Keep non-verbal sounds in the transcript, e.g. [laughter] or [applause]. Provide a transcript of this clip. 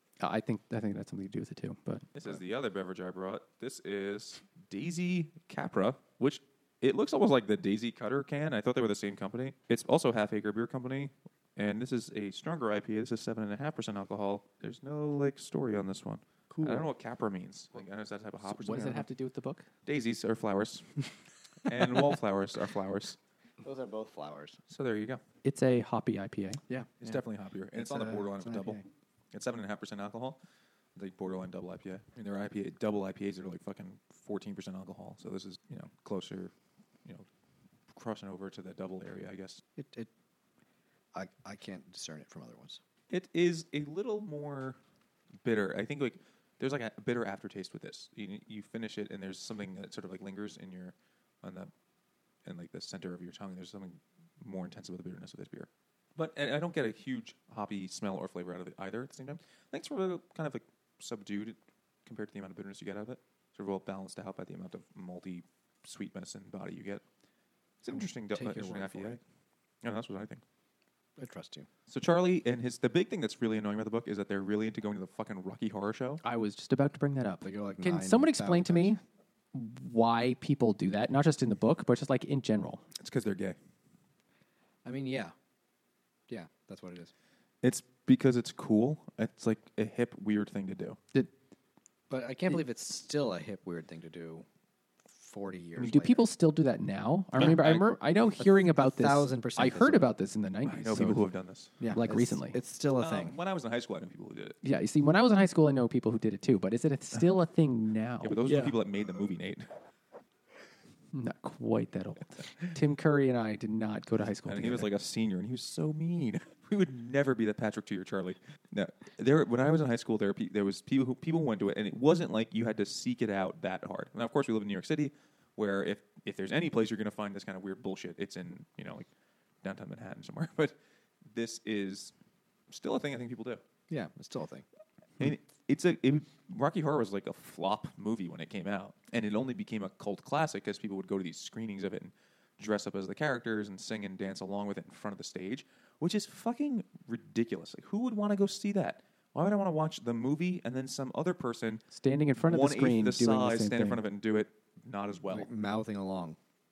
I think I think that's something to do with it too. But This is the other beverage I brought. This is Daisy Capra, which it looks almost like the Daisy Cutter can. I thought they were the same company. It's also Half Acre Beer Company, and this is a stronger IPA. This is seven and a half percent alcohol. There's no like story on this one. Cool. I don't know what Capra means. Like, I know it's that type of hop. or what does something. it have to do with the book? Daisies [laughs] are flowers, and wallflowers are flowers. Those are both flowers. So there you go. It's a hoppy IPA. Yeah, It's definitely hoppier, and it's, on the a- borderline it's of a an double. IPA. It's seven and a half percent alcohol, like borderline double IPA. I mean, there are IPA double IPAs that are like fucking fourteen percent alcohol. So this is you know closer, you know, crossing over to the double area, I guess. It, it I I can't discern it from other ones. It is a little more bitter. I think like there's like a bitter aftertaste with this. You you finish it, and there's something that sort of like lingers in your on the in like the center of your tongue. There's something more intense about the bitterness of this beer. But and I don't get a huge hoppy smell or flavor out of it either. At the same time, I think it's sort of kind of like subdued compared to the amount of bitterness you get out of it. Sort of well balanced out by the amount of malty sweetness and body you get. It's an interesting, do- Take your interesting word for IPA. it. Yeah, that's what I think. I trust you. So Charlie and his the big thing that's really annoying about the book is that they're really into going to the fucking Rocky Horror Show. I was just about to bring that up. They go like Can nine someone explain to thousand me why people do that? Not just in the book, but just like in general. It's because they're gay. I mean, yeah, yeah, that's what it is. It's because it's cool. It's like a hip, weird thing to do. Did, But I can't believe it's still a hip weird thing to do. Forty years. do later. people still do that now? I remember. I, I- remember, I know hearing about this. thousand percent I that's heard what- about this in the I nineties. know people who have done this. Um, yeah, like It's- recently. It's still a thing. when I was in high school, I knew people who did it. yeah, you see, when I was in high school, I know people who did it too. But is it [laughs] a- still a thing now? Yeah, but those are Yeah. the people that made the movie, Nate. I'm not quite that old. Tim Curry and I did not go to high school. And he was together. like a senior, and he was so mean. [laughs] We would never be the Patrick to your Charlie. No, there. When I was in high school, there were pe- there was people who people went to it, and it wasn't like you had to seek it out that hard. Now, of course, we live in New York City, where if if there's any place you're going to find this kind of weird bullshit, it's in you know like downtown Manhattan somewhere. [laughs] But this is still a thing I think people do. Yeah, it's still a thing. And it- it's a it, Rocky Horror was like a flop movie when it came out, and it only became a cult classic because people would go to these screenings of it and dress up as the characters and sing and dance along with it in front of the stage, which is fucking ridiculous. Like, who would want to go see that? Why would I want to watch the movie and then some other person standing in front of the one-eighth screen, the doing the size same stand thing. in front of it and do it not as well? Like mm, mouthing along.